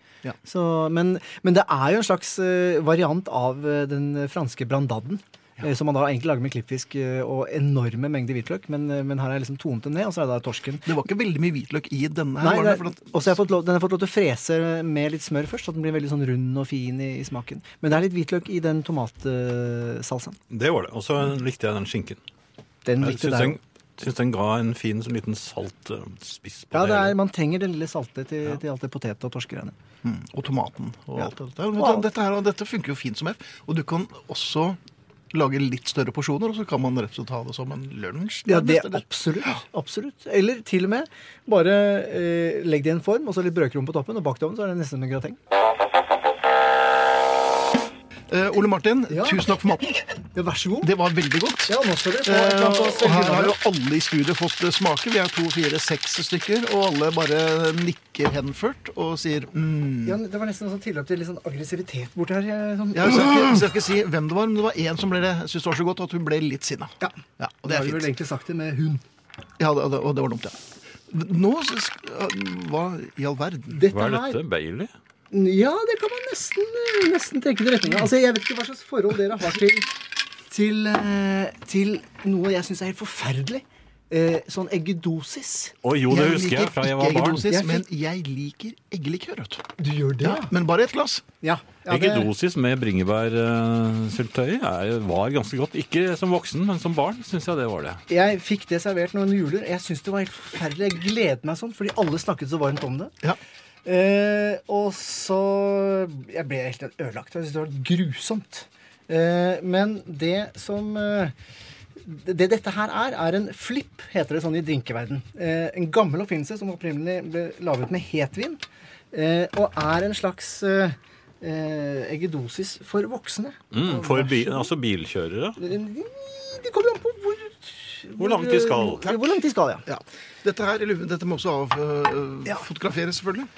Ja. Så, men, men det er jo en slags eh, variant av eh, den franske brandadden. eh, Som man da egentlig lager med klippfisk eh, og enorme mengder hvitløk. Men, eh, men her er liksom tonet den ned, og så er det da torsken. Det var ikke veldig mye hvitløk i denne her. Nei, var det det, for at, er- og så har jeg fått lov, den har fått lov til å frese med litt smør først, så den blir veldig sånn rund og fin i, i smaken. Men det er litt hvitløk i den tomatsalsaen. Det var det. Og så likte jeg den skinken. Den Jeg likte syns deg. den, syns den ga en fin sånn liten salt eh, spiss på Ja, det det. er, hele. man trenger det lille saltet til, til alt det potet- og torskegreiene. mm, og tomaten og Ja. alt det der. Dette, dette, her, dette funker jo fint som F. Og du kan også lage litt større porsjoner, og så kan man rett og slett ha det som en lunsj. Ja, det nærmest, eller? absolutt. absolutt. Eller til og med bare eh, legg det i en form, og så litt brødkrom på toppen, og bak det i ovnen, så er det nesten som en grateng. Eh, Ole Martin, Ja. tusen takk for maten. Ja, vær så god. Det var veldig godt. Ja, nå skal dere få et Eh, eller annet Og å her svelge har jo unna. alle i studio fått eh, smake. Vi er to, fire, seks stykker, og alle bare nikker henført og sier mm. Ja, det var nesten en sånn tilløp til litt sånn aggressivitet borti her. jeg- Sånn, Jeg skal, ikke, jeg skal ikke si hvem det var, men det var én som ble, syntes det var så godt at hun ble litt sinna. Ja. og det Da er har du vel fint. egentlig sagt det med hund. Ja, det, det- og det var dumt, ja. Nå s- sk- Hva i all verden? Dette Hva er her- dette? Bailey? Ja, det kan man nesten, nesten tenke til retninga. Altså, jeg vet ikke hva slags forhold dere har til, til, eh, til noe jeg syns er helt forferdelig. Eh, sånn eggedosis. Å jo, det Jeg husker liker jeg fra jeg ikke var barn. eggedosis, Jeg Men jeg liker eggelikør, vet du. Du gjør det? Ja, men bare ett glass. Ja. ja, det- Eggedosis med eh, bringebærsyltetøy er- var ganske godt. Ikke som voksen, men som barn syns jeg det var det. Jeg fikk det servert noen juler. Jeg syns det var helt forferdelig. Jeg gledet meg sånn, fordi alle snakket så varmt om det. Ja. Eh, og så Jeg ble helt ødelagt. Jeg syntes det var grusomt. Eh, men det som eh, det, det dette her er, er en flip, heter det sånn i drinkeverden. Eh, en gammel oppfinnelse som opprinnelig ble laget med hetvin. Eh, og er en slags eh, eh, eggedosis for voksne. Mm, for bi altså bilkjørere. Det kommer an på hvor Hvor langt de skal. Hvor langt de skal, ja. ja. Dette her, eller, dette må også avfotograferes, øh, fotograferes, selvfølgelig.